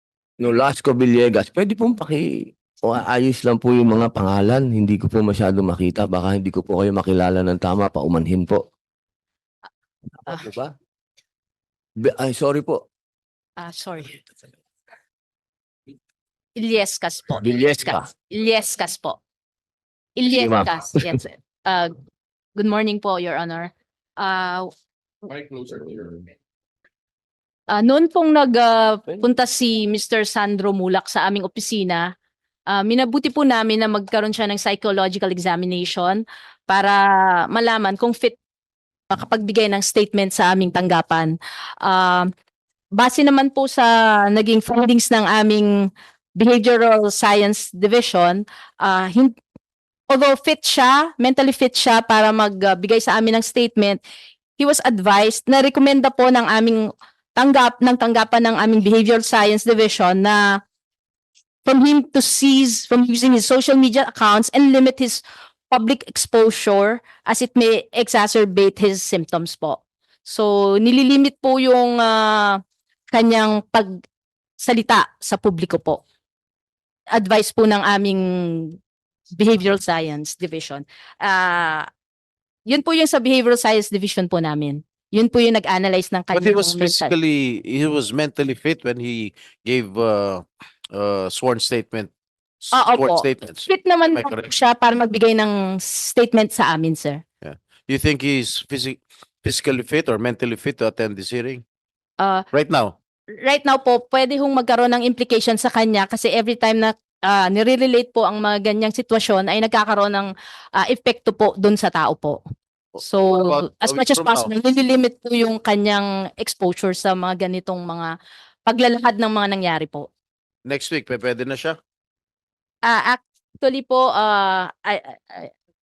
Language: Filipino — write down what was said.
Nolasco Villegas. Pwede pong paki o ayos lang po yung mga pangalan. Hindi ko po masyado makita. Baka hindi ko po kayo makilala ng tama. Paumanhin po. Ah. Ano ba? Be- Ay, sorry po. Ah, sorry. Iliescas po. Villesca. Iliescas po. Iliescas, yes. Uh, good morning po, Your Honor. Uh, ah, noon pong nagpunta si Mr. Sandro Mulak sa aming opisina, ah, minabuti po namin na magkaroon siya ng psychological examination para malaman kung fit makapagbigay ng statement sa aming tanggapan. Ah, base naman po sa naging findings ng aming behavioral science division, ah, hin- although fit siya, mentally fit siya para magbigay sa amin ng statement, he was advised na rekomenda po ng aming tanggap ng tanggapan ng aming behavioral science division na from him to cease from using his social media accounts and limit his public exposure as it may exacerbate his symptoms po. So, nililimit po yung ah, kanyang pagsalita sa publiko po. Advice po ng aming Behavioral Science Division. Ah, yun po yung sa Behavioral Science Division po namin. Yun po yung nag-analyze ng But he kanyang was mental- physically, he was mentally fit when he gave uh, uh, sworn statement. Ah, Sworn opo. statements. Fit naman Am I po correct? siya para magbigay ng statement sa amin, sir. You think he's physi- physically fit or mentally fit to attend this hearing? Uh, Right now? right now po, pwede hong magkaroon ng implication sa kanya kasi every time na uh, nire-relate po ang mga ganyang sitwasyon ay nagkakaroon ng ah, epekto po doon sa tao po. So, What about as a much week as from now? possible, nililimit po yung kanyang exposure sa mga ganitong mga paglalahad ng mga nangyari po. Next week, pe- pwede na siya? Ah, actually po, uh, I, I-